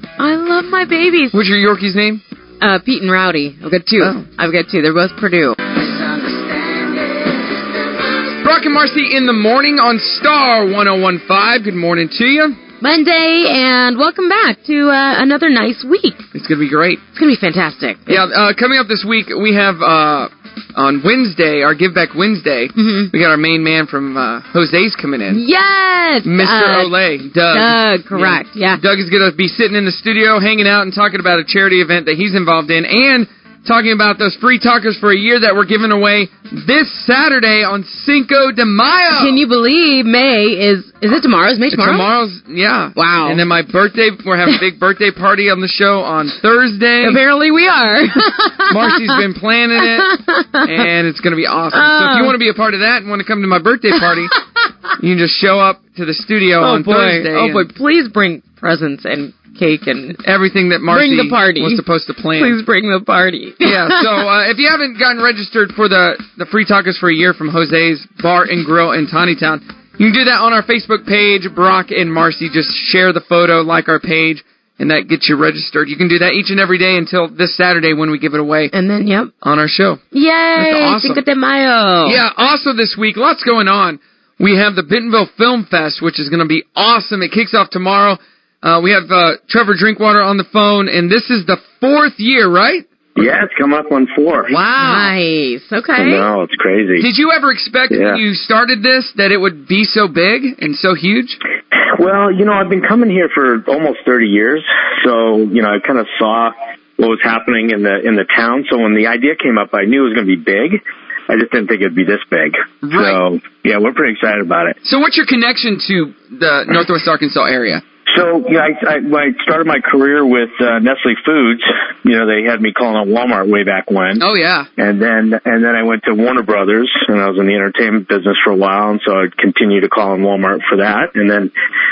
I love my babies. What's your Yorkie's name? Uh, Pete and Rowdy. I've got two. Oh. I've got two. They're both Purdue. Brock and Marcy in the morning on Star 1015. Good morning to you. Monday, and welcome back to uh, another nice week. It's going to be great. It's gonna be fantastic. Yeah, uh, coming up this week, we have uh, on Wednesday, our Give Back Wednesday, Mhm. we got our main man from uh, Jose's coming in. Yes, Mr. uh, Olay, Doug. Doug, correct, yeah. Doug is going to be sitting in the studio, hanging out, and talking about a charity event that he's involved in, and talking about those free tacos for a year that we're giving away this Saturday on Cinco de Mayo. Can you believe May is is it tomorrow? Is May tomorrow? Tomorrow's yeah. Wow. And then my birthday, we're having a big birthday party on the show on Thursday. Apparently we are. Marcy's been planning it, and it's going to be awesome. So if you Oh. want to be a part of that and want to come to my birthday party, you can just show up to the studio oh on boy. Thursday. oh boy. and Please bring presents and cake and Everything that Marcy Bring the party. was supposed to plan. please bring the party. yeah, so uh, if you haven't gotten registered for the, the free tacos for a year from Jose's Bar and Grill in Tawny Town, you can do that on our Facebook page, Brock and Marcy. Just share the photo, like our page, and that gets you registered. You can do that each and every day until this Saturday when we give it away and then yep. on our show. Yay! awesome. Cinco de Mayo. Yeah, also this week, lots going on. We have the Bentonville Film Fest, which is going to be awesome. It kicks off tomorrow. Uh, we have uh, Trevor Drinkwater on the phone, and this is the fourth year, right? Yeah, it's come up on four. Nice. I Okay. know, it's crazy. Did you ever expect Yeah. when you started this that it would be so big and so huge? Well, you know, I've been coming here for almost 30 years, so you know, I kind of saw what was happening in the in the town. So when the idea came up, I knew it was going to be big. I just didn't think it'd be this big. Right. So yeah, we're pretty excited about it. So, what's your connection to the Northwest Arkansas area? So yeah, I, I, when I started my career with uh, Nestle Foods. You know, they had me calling on Walmart way back when. Oh yeah, And then and then I went to Warner Brothers and I was in the entertainment business for a while and so I continued to call on Walmart for that and then